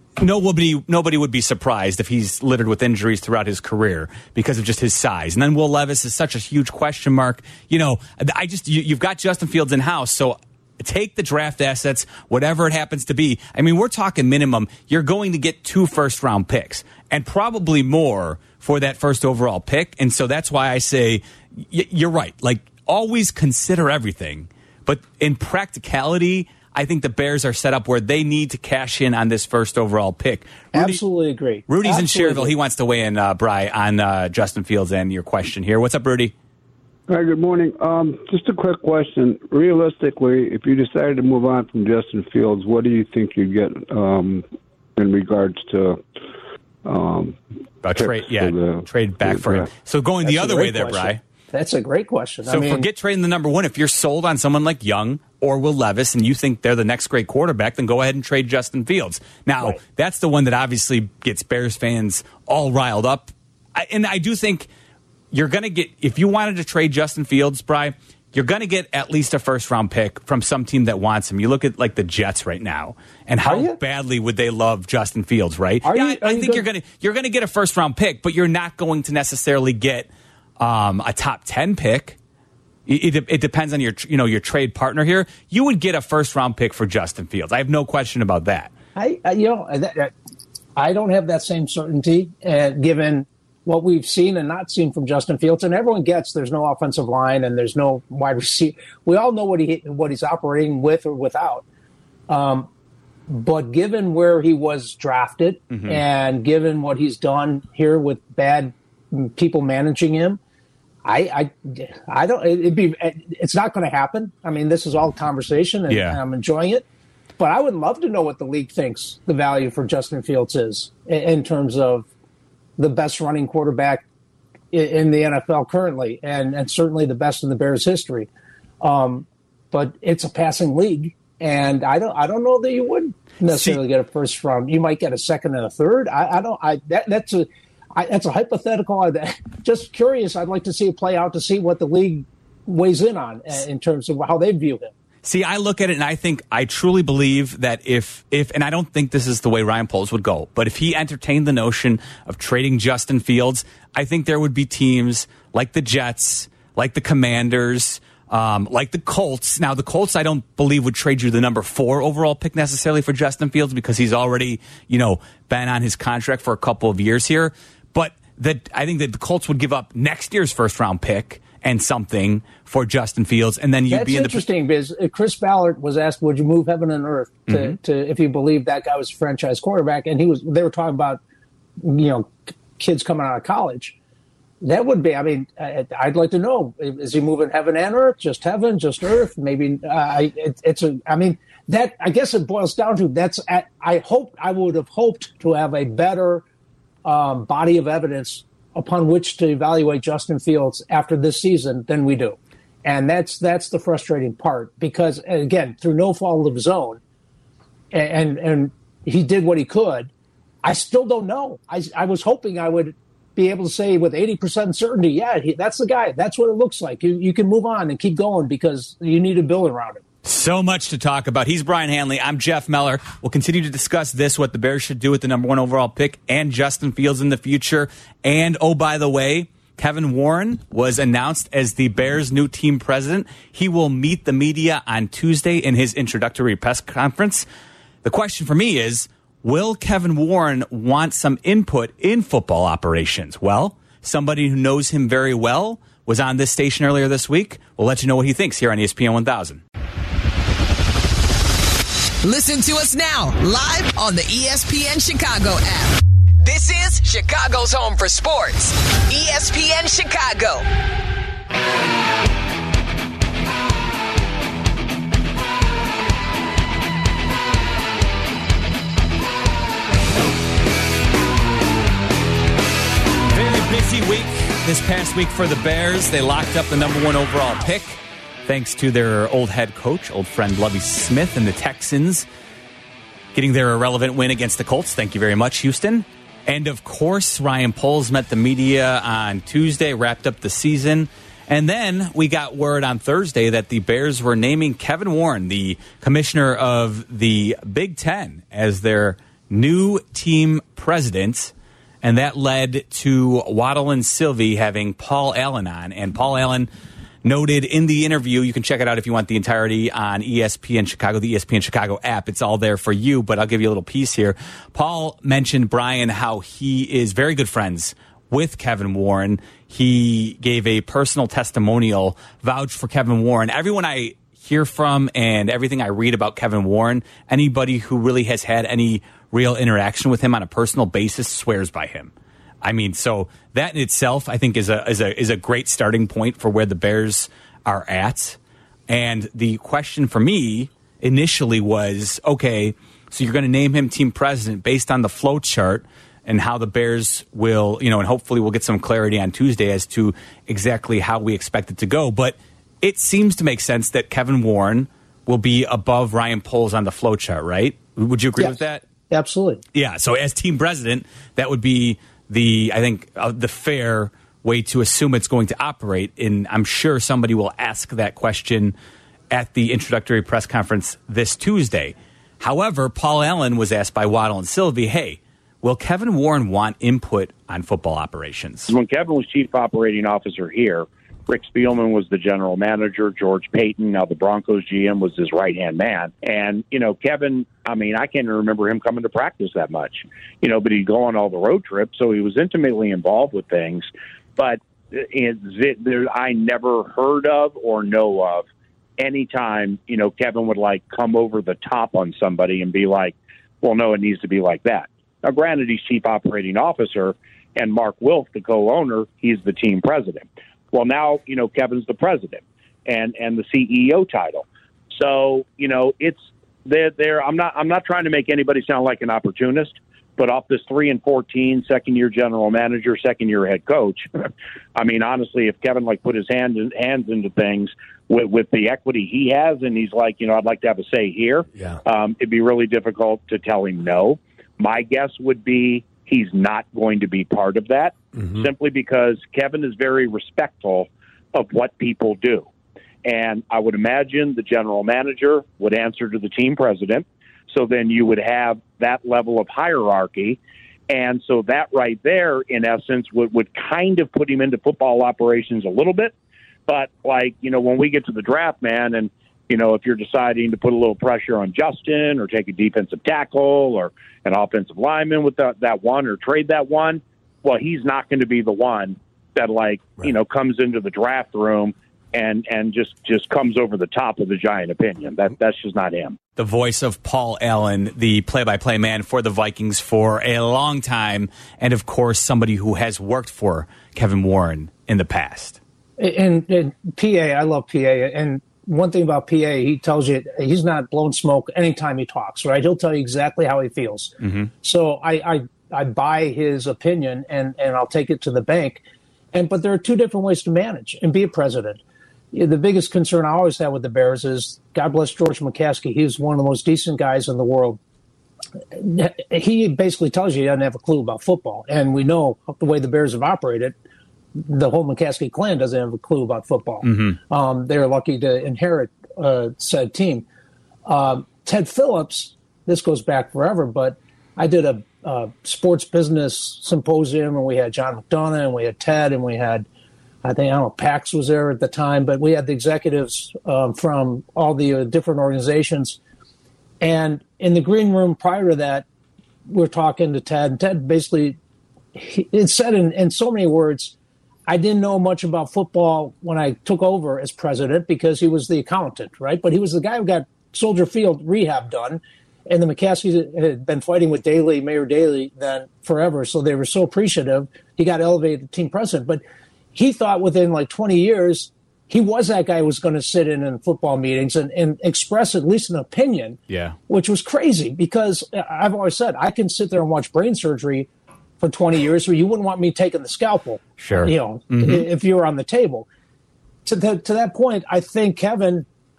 nobody nobody would be surprised if he's littered with injuries throughout his career because of just his size. And then Will Levis is such a huge question mark. You know, I just you, have got Justin Fields in house, so take the draft assets, whatever it happens to be. I mean, we're talking minimum. You're going to get two first round picks and probably more for that first overall pick. And so that's why I say you're right. Like, always consider everything. But in practicality, I think the Bears are set up where they need to cash in on this first overall pick. Rudy, Absolutely agree. Rudy's Absolutely. in Schererville. He wants to weigh in, uh, Bry, on uh, Justin Fields and your question here. What's up, Rudy? Hi, good morning. Um, just a quick question. Realistically, if you decided to move on from Justin Fields, what do you think you'd get um, in regards to um, a trade? Yeah, the, trade back for him. So going That's the other way there, Bry. That's a great question. So I mean, forget trading the number one. If you're sold on someone like Young or Will Levis and you think they're the next great quarterback, then go ahead and trade Justin Fields. Now, right. that's the one that obviously gets Bears fans all riled up. I, and I do think – you're going to get if you wanted to trade Justin Fields, Bry, you're going to get at least a first round pick from some team that wants him. You look at like the Jets right now, and how badly would they love Justin Fields, right? Are yeah, you- I, I you think go- you're going to you're going to get a first round pick, but you're not going to necessarily get um, a top ten pick. It, it, it depends on your you know your trade partner here. You would get a first round pick for Justin Fields. I have no question about that. I, I you know that, that- I don't have that same certainty, uh, given what we've seen and not seen from Justin Fields. And everyone gets there's no offensive line and there's no wide receiver. We all know what he what he's operating with or without. Um, but given where he was drafted and given what he's done here with bad people managing him, I, I, I don't. It'd be. It's not going to happen. I mean, this is all conversation, and, Yeah. and I'm enjoying it. But I would love to know what the league thinks the value for Justin Fields is in, in terms of the best running quarterback in, in the NFL currently, and and certainly the best in the Bears' history. Um, but it's a passing league, and I don't. I don't know that you would necessarily get a first round. You might get a second and a third. I, I don't. I that, that's a. I, that's a hypothetical. I, just curious. I'd like to see it play out to see what the league weighs in on in terms of how they view him. See, I look at it and I think I truly believe that if if and I don't think this is the way Ryan Poles would go, but if he entertained the notion of trading Justin Fields, I think there would be teams like the Jets, like the Commanders, um, like the Colts. Now, the Colts, I don't believe would trade you the number four overall pick necessarily for Justin Fields because he's already, you know, been on his contract for a couple of years here. But that I think that the Colts would give up next year's first round pick and something for Justin Fields, and then you'd That's be in the interesting because uh, Chris Ballard was asked, "Would you move heaven and earth to, Mm-hmm. to if you believe that guy was a franchise quarterback?" And he was. They were talking about, you know, kids coming out of college. That would be. I mean, I'd like to know: is he moving heaven and earth, just heaven, just earth? Maybe uh, I- it, it's a. I mean, that I guess it boils down to that's. At, I hope I would have hoped to have a better um, body of evidence upon which to evaluate Justin Fields after this season than we do. And that's that's the frustrating part because again, through no fault of his own, and and he did what he could. I still don't know. I I was hoping I would be able to say with eighty percent certainty, yeah, he, that's the guy. That's what it looks like. You you can move on and keep going because you need to build around him. So much to talk about. He's Brian Hanley. I'm Jeff Meller. We'll continue to discuss this, what the Bears should do with the number one overall pick and Justin Fields in the future. And oh, by the way, Kevin Warren was announced as the Bears' new team president. He will meet the media on Tuesday in his introductory press conference. The question for me is Will Kevin Warren want some input in football operations? Well, somebody who knows him very well was on this station earlier this week. We'll let you know what he thinks here on ESPN 1000. Listen to us now, live on the ESPN Chicago app. This is Chicago's home for sports. ESPN Chicago. Very busy week this past week for the Bears. They locked up the number one overall pick thanks to their old head coach, old friend Lovie Smith, and the Texans getting their irrelevant win against the Colts. Thank you very much, Houston. And of course, Ryan Poles met the media on Tuesday, wrapped up the season. And then we got word on Thursday that the Bears were naming Kevin Warren, the commissioner of the Big Ten, as their new team president. And that led to Waddle and Sylvie having Paul Allen on. And Paul Allen noted in the interview, you can check it out if you want the entirety on ESPN Chicago, the ESPN Chicago app. It's all there for you, but I'll give you a little piece here. Paul mentioned, Brian, how he is very good friends with Kevin Warren. He gave a personal testimonial, vouched for Kevin Warren. Everyone I hear from and everything I read about Kevin Warren, anybody who really has had any real interaction with him on a personal basis swears by him. I mean, so that in itself, I think, is a is a is a great starting point for where the Bears are at. And the question for me initially was, okay, so you're going to name him team president based on the flow chart and how the Bears will, you know, and hopefully we'll get some clarity on Tuesday as to exactly how we expect it to go. But it seems to make sense that Kevin Warren will be above Ryan Poles on the flow chart, right? Would you agree Yes. with that? Absolutely. Yeah. So as team president, that would be the I think uh, the fair way to assume it's going to operate. And I'm sure somebody will ask that question at the introductory press conference this Tuesday. However, Paul Allen was asked by Waddle and Sylvie, hey, will Kevin Warren want input on football operations? When Kevin was chief operating officer here, Rick Spielman was the general manager. George Paton, now the Broncos GM, was his right hand man. And, you know, Kevin, I mean, I can't remember him coming to practice that much, you know, but he'd go on all the road trips. So he was intimately involved with things. But uh, it, there, I never heard of or know of anytime, you know, Kevin would like come over the top on somebody and be like, well, no, it needs to be like that. Now, granted, he's chief operating officer, and Mark Wilf, the co-owner, he's the team president. Well, now you know Kevin's the president and and the CEO title. So you know it's they're, they're I'm not I'm not trying to make anybody sound like an opportunist, but off this three and 14, second year general manager, second year head coach. I mean, honestly, if Kevin like put his hand in, hands into things with, with the equity he has, and he's like, you know, I'd like to have a say here. Yeah. Um, it'd be really difficult to tell him no. My guess would be he's not going to be part of that mm-hmm. simply because Kevin is very respectful of what people do. And I would imagine the general manager would answer to the team president. So then you would have that level of hierarchy. And so that right there, in essence, would, would kind of put him into football operations a little bit. But like, you know, when we get to the draft, man, and you know, if you're deciding to put a little pressure on Justin or take a defensive tackle or an offensive lineman with that, that one or trade that one, well, he's not going to be the one that like, right. you know, comes into the draft room and and just just comes over the top of the giant opinion. That that's just not him. The voice of Paul Allen, the play-by-play man for the Vikings for a long time, and of course somebody who has worked for Kevin Warren in the past. And, and PA, I love PA, and one thing about PA, he tells you he's not blowing smoke anytime he talks, right? He'll tell you exactly how he feels. Mm-hmm. So I, I, I buy his opinion and, and I'll take it to the bank. And but there are two different ways to manage and be a president. The biggest concern I always had with the Bears is God bless George McCaskey. He was one of the most decent guys in the world. He basically tells you he doesn't have a clue about football, and we know the way the Bears have operated the whole McCaskey clan doesn't have a clue about football. Mm-hmm. Um, they're lucky to inherit uh, said team. Uh, Ted Phillips, this goes back forever, but I did a, a, sports business symposium, and we had John McDonough, and we had Ted, and we had, I think, I don't know, Pax was there at the time, but we had the executives um, from all the uh, different organizations. And in the green room prior to that, we're talking to Ted, and Ted basically, he, it said in, in so many words, I didn't know much about football when I took over as president because he was the accountant, right? But he was the guy who got Soldier Field rehab done. And the McCaskeys had been fighting with Daley, Mayor Daley, then forever. So they were so appreciative. He got elevated to team president. But he thought within like 20 years, he was that guy who was going to sit in in football meetings and, and express at least an opinion. Yeah. Which was crazy because uh, I've always said I can sit there and watch brain surgery for 20 years where you wouldn't want me taking the scalpel. Sure. You know, mm-hmm. if you were on the table. To, the, to that point, I think Kevin